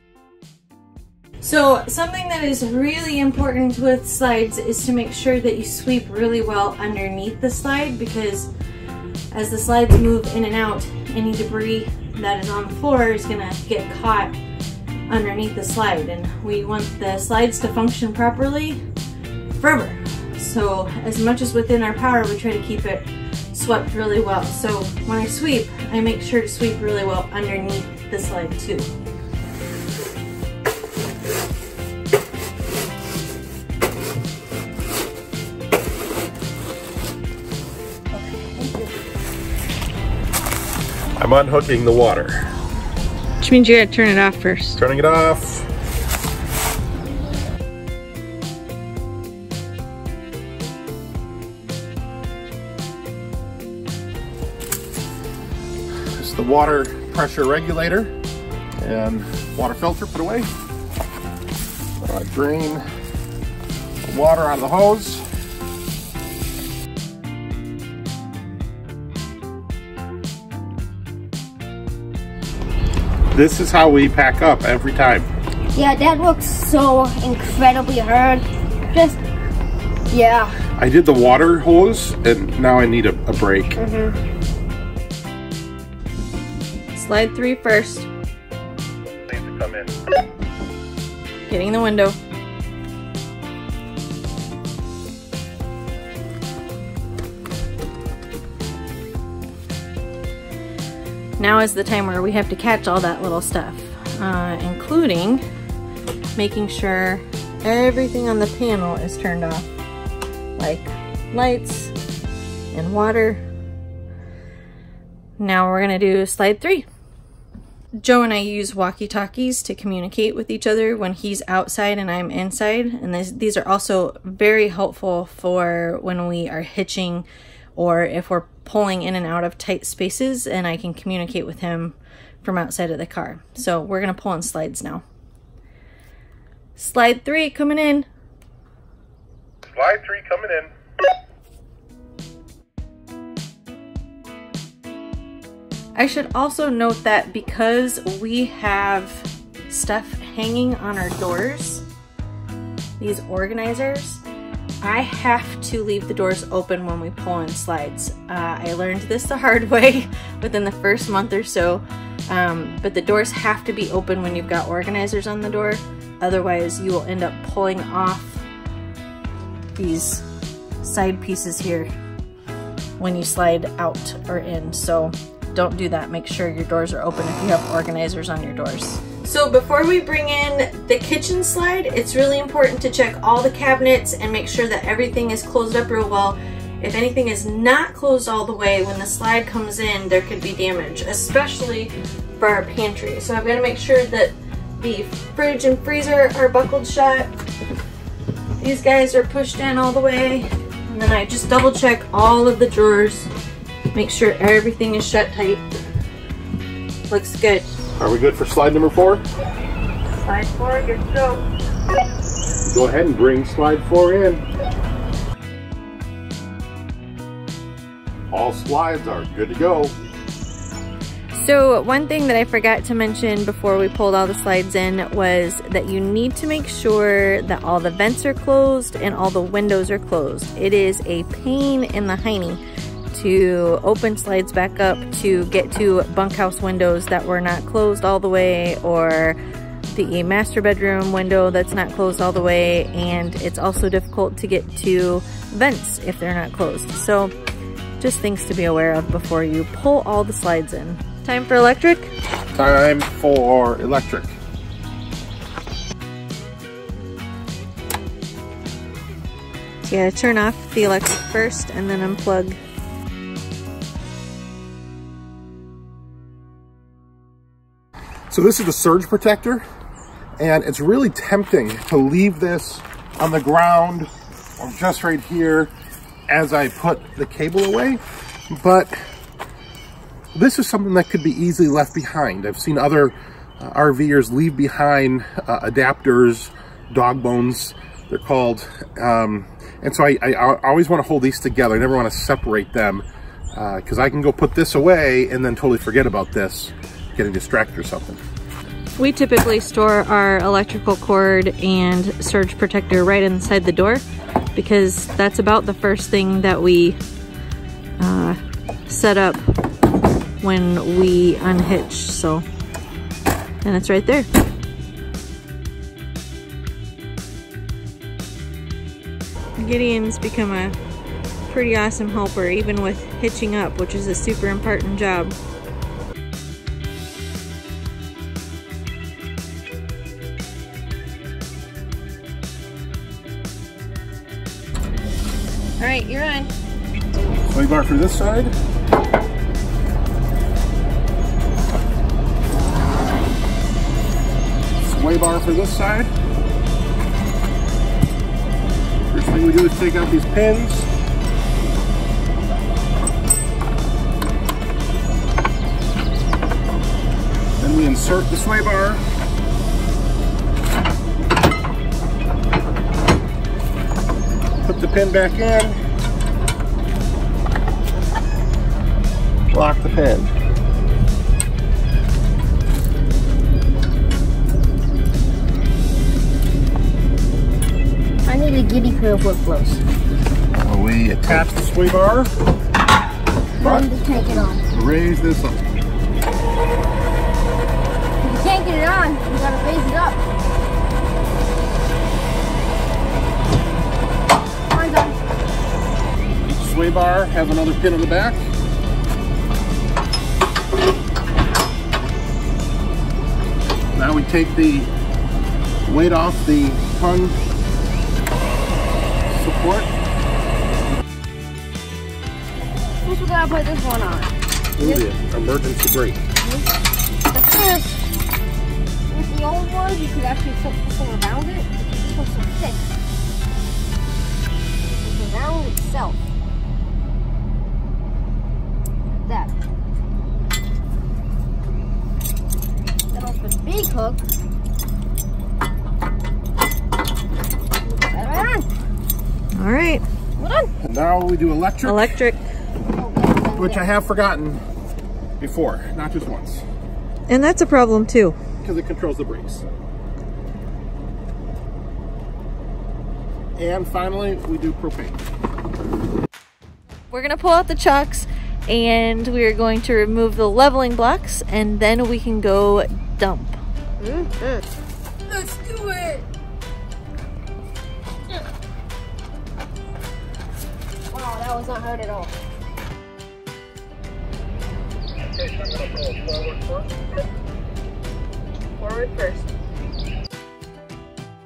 So something that is really important with slides is to make sure that you sweep really well underneath the slide because as the slides move in and out, any debris that is on the floor is gonna get caught underneath the slide and we want the slides to function properly forever. So as much as within our power, we try to keep it swept really well. So when I sweep, I make sure to sweep really well underneath the slide too. I'm unhooking the water. Which means you gotta turn it off first. Turning it off. This is the water pressure regulator and water filter put away. I drain the water out of the hose. This is how we pack up every time. Yeah, that looks so incredibly hard. Just, yeah. I did the water hose and now I need a, a break. Mm-hmm. Slide three first, Need to come in. getting the window. Now is the time where we have to catch all that little stuff, uh, including making sure everything on the panel is turned off, like lights and water. Now we're gonna do slide three. Joe and I use walkie-talkies to communicate with each other when he's outside and I'm inside. And this, these are also very helpful for when we are hitching or if we're pulling in and out of tight spaces and I can communicate with him from outside of the car. So we're gonna pull on slides now. Slide three coming in. Slide three coming in. I should also note that because we have stuff hanging on our doors, these organizers, I have to leave the doors open when we pull in slides. Uh, I learned this the hard way within the first month or so, um, but the doors have to be open when you've got organizers on the door. Otherwise, you will end up pulling off these side pieces here when you slide out or in. So don't do that. Make sure your doors are open if you have organizers on your doors. So before we bring in the kitchen slide, it's really important to check all the cabinets and make sure that everything is closed up real well. If anything is not closed all the way, when the slide comes in, there could be damage, especially for our pantry. So I've got to make sure that the fridge and freezer are buckled shut. These guys are pushed in all the way. And then I just double check all of the drawers. Make sure everything is shut tight. Looks good. Are we good for slide number four? Slide four, good to go. Go ahead and bring slide four in. All slides are good to go. So one thing that I forgot to mention before we pulled all the slides in was that you need to make sure that all the vents are closed and all the windows are closed. It is a pain in the hiney to open slides back up to get to bunkhouse windows that were not closed all the way or the master bedroom window that's not closed all the way and it's also difficult to get to vents if they're not closed. So just things to be aware of before you pull all the slides in. Time for electric? Time for electric. So you gotta turn off the electric first and then unplug. So this is the surge protector and it's really tempting to leave this on the ground or just right here as I put the cable away, but this is something that could be easily left behind. I've seen other uh, RVers leave behind uh, adapters, dog bones, they're called. Um, and so I, I, always want to hold these together. I never want to separate them because uh, I can go put this away and then totally forget about this, getting distracted or something. We typically store our electrical cord and surge protector right inside the door because that's about the first thing that we uh, set up when we unhitch. So, and it's right there. Gideon's become a pretty awesome helper, even with hitching up, which is a super important job. Right, you're on. Sway bar for this side. Sway bar for this side. First thing we do is take out these pins. Then we insert the sway bar. Put the pin back in. Lock the pin. I need a giddy curve with flows. We attach the sway bar. Then to take it on. Raise this up. If you can't get it on, you gotta raise it up. Mine's on. Each sway bar has another pin in the back. Now we take the weight off the tongue support. First we gotta put this one on. Emergency brake. The first, with the old one, you could actually put this one around it. We do electric, electric. which I have forgotten before, not just once, And that's a problem too. because it controls the brakes. And finally, we do propane. We're gonna pull out the chocks and we are going to remove the leveling blocks and then we can go dump. Mm-hmm. Let's do it. Not hard at all. Forward first.